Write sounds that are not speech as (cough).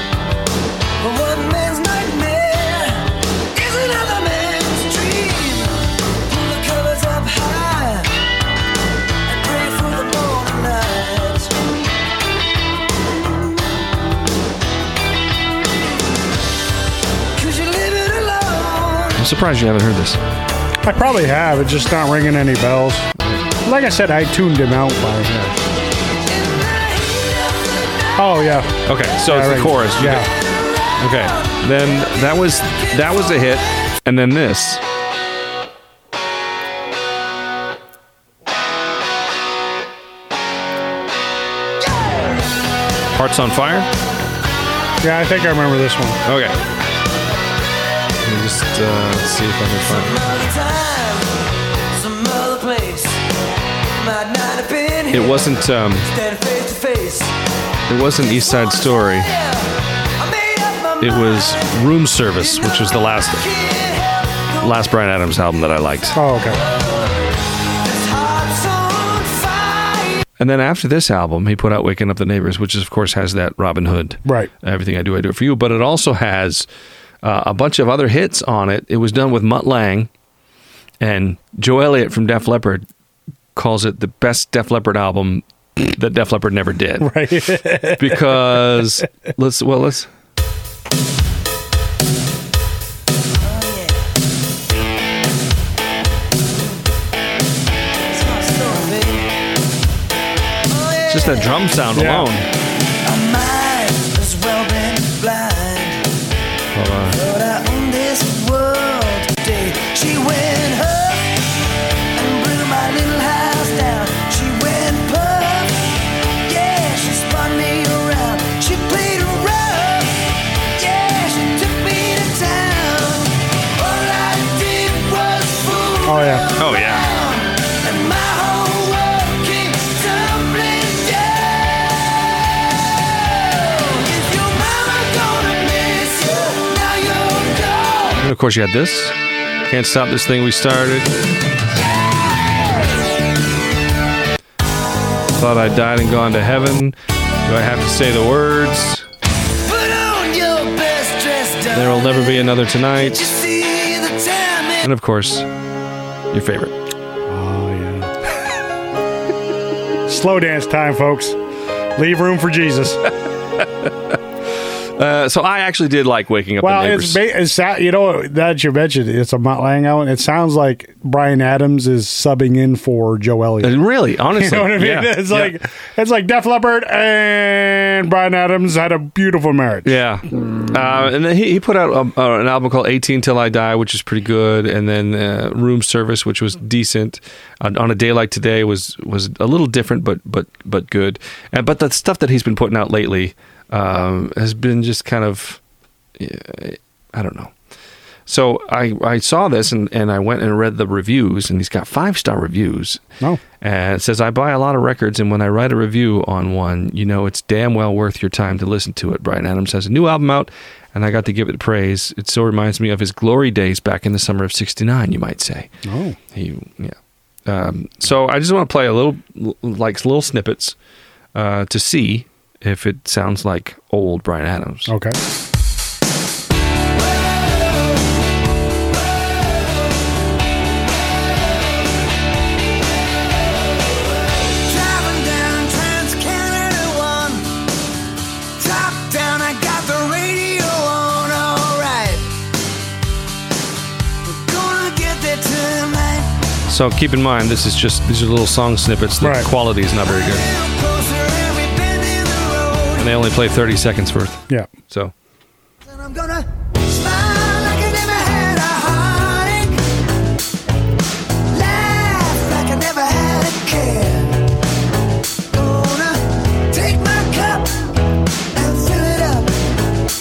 But one man's nightmare is another man's dream. Pull the covers up high and pray for the morning light. surprised you haven't heard this. I probably have. It's just not ringing any bells. Like I said, I tuned him out by. Uh, oh yeah, Okay, so Yeah, it's right. the chorus. You Yeah, got- Okay. Then that was that was a hit, and then this. Hearts on fire. yeah. I think I remember this one. Okay. Let me just uh, see if I can find. it. It wasn't um, it wasn't East Side Story. It was Room Service, which was the last last Brian Adams album that I liked. Oh okay. And then after this album, he put out Waking Up the Neighbors, which is, of course has that Robin Hood. Right. (laughs) Everything I do, I do it for you. But it also has uh, a bunch of other hits on it. It was done with Mutt Lang and Joe Elliott from Def Leppard calls it the best Def Leppard album that Def Leppard never did. Right. Because let's well let's just that drum sound Yeah. alone. Hold on. She went huff and blew my little house down. She went puff, yeah. She spun me around. She played her rough, yeah. She took me to town. All I did was fool. Oh, yeah. Oh, yeah. around, And my whole world came tumbling down. Is your mama gonna miss you? Now you're gone. And of course, you had this. Can't stop this thing we started. Thought I died and gone to heaven. Do I have to say the words? Put on your best dress, There will never be another tonight. You see the time in And of course, your favorite. Oh yeah. Slow dance time, folks. Leave room for Jesus. Uh, so I actually did like waking up Well, the it's, neighbors. ba- it's sou- you know that you mentioned it's a Mount Lang album. It sounds like Brian Adams is subbing in for Joe Elliott. Uh, really, (laughs) honestly, You know what I mean? yeah, it's yeah, like it's like Def Leppard and Brian Adams had a beautiful marriage. yeah. Uh, and then he, he put out a, uh, an album called 18 Till I Die, which is pretty good, and then uh, Room Service, which was decent. Uh, on a day like today was was a little different, but but but good. And but the stuff that he's been putting out lately um, has been just kind of I don't know. So I, I saw this and, and I went and read the reviews and he's got five star reviews. Oh. And it says I buy a lot of records and when I write a review on one, you know it's damn well worth your time to listen to it. Brian Adams has a new album out and I got to give it praise. It so reminds me of his glory days back in the summer of sixty nine, you might say. Oh, He yeah. Um, so I just want to play a little like little snippets uh, to see if it sounds like old Brian Adams. okay. Driving down Trans-Canada 1. Top down, I got the radio on, alright. We're gonna get there tonight. So keep in mind, this is just these are little song snippets. The Right. quality is not very good, Little closer every bend in the road. and they only play 30 seconds worth. Yeah. So And I'm gonna smile like I never had a heartache. Laugh like I never had a care. Gonna take my cup and fill it up.